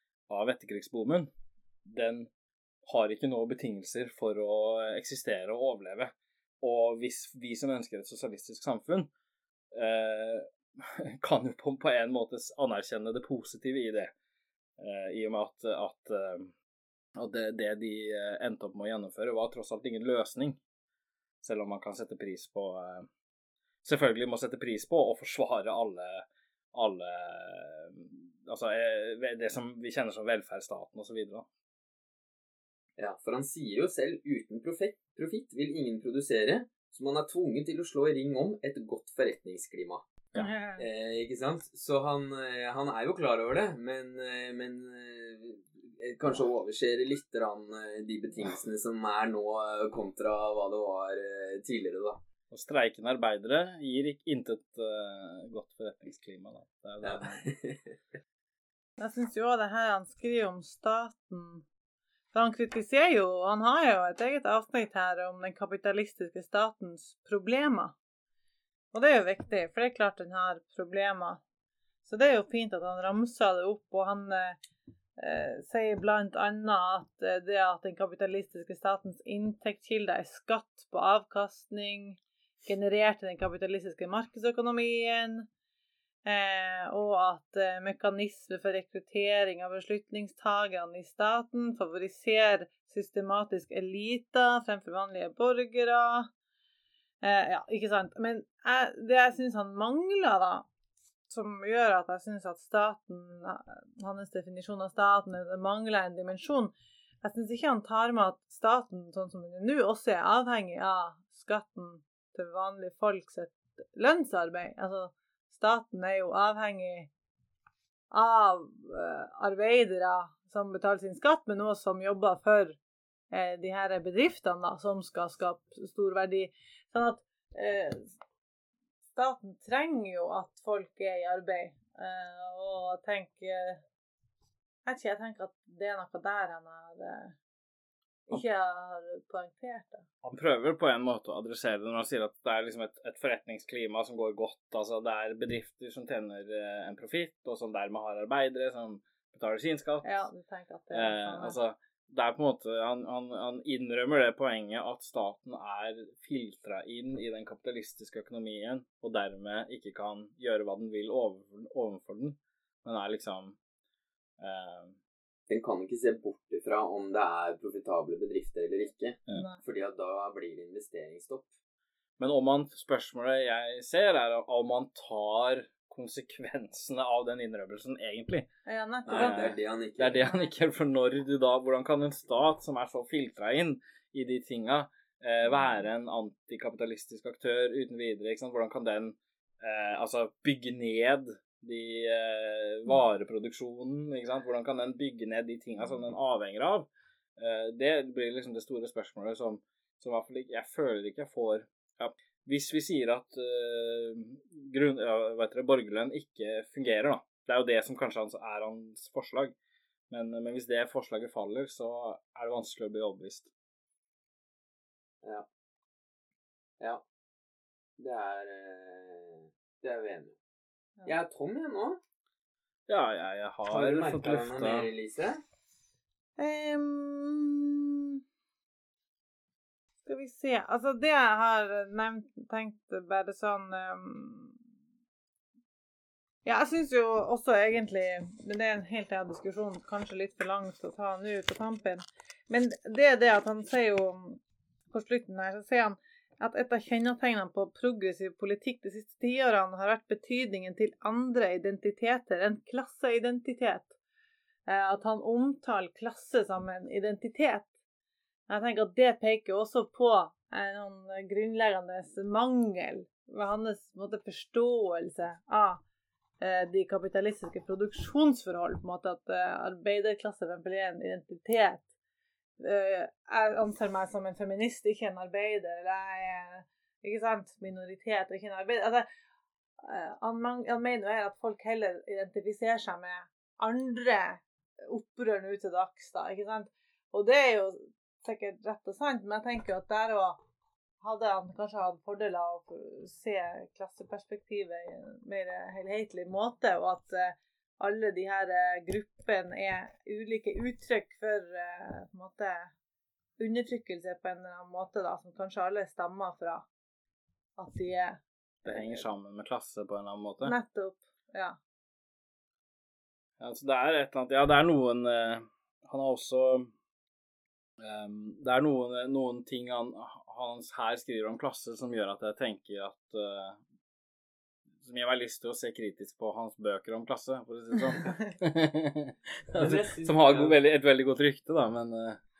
av etterkrigsboomen, den har ikke noen betingelser for å eksistere og overleve. Og hvis vi som ønsker et sosialistisk samfunn, eh, kan jo på, på en måte anerkjenne det positive i det. Eh, I og med at, at, eh, at det, det, de eh, endte opp med å gjennomføre, var tross alt ingen løsning. Selv om man kan sette pris på Selvfølgelig må sette pris på og forsvare alle, alle Altså det som vi kjenner som velferdsstaten osv. Ja, for han sier jo selv uten profitt, vil ingen produsere, så man er tvunget til å slå i ring om et godt forretningsklima. Ja. Eh, ikke sant? Så han, eh, han, er jo klar over det, men, eh, men eh, kanskje overser litt de betingelsene som er nå, kontra hva det var tidligere, da. Og streikende arbeidere gir intet uh, godt forretningsklima, da. Det er det. Ja. Jeg syns jo det her han skriver om staten For han kritiserer jo Han har jo et eget avsnitt her om den kapitalistiske statens problemer. Og det er jo viktig, for det er klart den har problemer. Så det er jo fint at han ramser det opp, og han eh, sier bl.a. at eh, det at den kapitalistiske statens inntektskilder er skatt på avkastning, generert i den kapitalistiske markedsøkonomien, Eh, og at eh, mekanismer for rekruttering av beslutningstagerne i staten favoriserer systematisk eliter fremfor vanlige borgere. Eh, ja, ikke sant. Men jeg, det jeg syns han mangler, da, som gjør at jeg syns at staten, hans definisjon av staten, mangler en dimensjon Jeg syns ikke han tar med at staten, sånn som den er nå, også er avhengig av skatten til vanlige folk sitt lønnsarbeid. Altså, staten er jo avhengig av uh, arbeidere som betaler sin skatt, men også som jobber for uh, de her bedriftene da, som skal skape stor verdi. Sånn at eh, staten trenger jo at folk er i arbeid. og tenker jeg, ikke, jeg tenker at det er noe der han har ikke har poengtert det. Han prøver på en måte å adressere det når han sier at det er liksom et, et forretningsklima som går godt. altså Det er bedrifter som tjener eh, en profitt, og som dermed har arbeidere som betaler sin skatt. Ja, du tenker at det er eh, sånn, altså, det er på en måte, han, han, han, innrømmer det poenget at staten er filtra inn i den kapitalistiske økonomien, og dermed ikke kan gjøre hva den vil overfor, overfor den, men er liksom eh, den kan ikke se bort ifra om det er profitable bedrifter eller ikke. Ja. fordi at da blir det investeringsstopp. Men om man, spørsmålet jeg ser, er om man tar konsekvensene av den innrømmelsen, egentlig. Ja, Nei, det er det han ikke Det er det han ikke gjør. For når du da Hvordan kan en stat som er så filtra inn i de tinga, eh, være en antikapitalistisk aktør uten videre? ikke sant? Hvordan kan den eh, altså bygge ned de eh, vareproduksjonen, ikke sant? Hvordan kan den bygge ned de tinga som den avhenger av? Eh, det blir liksom det store spørsmålet som, som Jeg føler ikke jeg får ja, Hvis vi sier at uh, grunn, ja, vet dere, borgerlønn ikke fungerer, da. Det er jo det som kanskje er hans forslag. Men, men hvis det forslaget faller, så er det vanskelig å bli overbevist. Ja. Ja. Det er eh, Det er vi enige om. Jeg er tom, jeg nå. Ja, jeg, jeg har, Har du fått merka deg noe mer, Elise? Ehm, skal vi se Altså, det jeg har nevnt, tenkt bare sånn um, Ja, jeg syns jo også egentlig Men det er en helt annen diskusjon, kanskje litt for langt å ta nå på tampen. Men det er det at han sier jo På slutten her så sier han at et av kjennetegnene på progressiv politikk de siste tiårene har vært betydningen til andre identiteter enn klasseidentitet. Eh, At han omtaler klasse som en identitet. Jeg tenker at Det peker også på en sånn grunnleggende mangel ved hans måte, forståelse av eh, de kapitalistiske produksjonsforhold. på en måte At eh, arbeiderklasse for er en identitet. Eh, Jeg anser meg som en feminist, ikke en arbeider. Eller jeg er ikke sant, minoritet og ikke en arbeider. Altså, eh, han, mener at folk heller identifiserer seg med andre opprørende til dags. da, ikke sant? Og det er jo sikkert rett og sant, men jeg tenker at der òg hadde han kanskje hatt fordel av å se klasseperspektivet i en mer helhetlig måte, og at eh, alle de her eh, gruppene er ulike uttrykk for eh, på en måte undertrykkelse på en eller annen måte, da, som kanskje alle stammer fra at de er Det henger sammen med klasse på en eller annen måte. nettopp Ja. Ja, så det er et eller annet Ja, det er noen Han har også ehm, Det er noen, noen ting han, han her skriver om klasse som gjør at jeg tenker at uh, Som gir meg lyst til å se kritisk på hans bøker om klasse, for å si det sånn. altså, som har et veldig, et veldig godt rykte, da, men uh,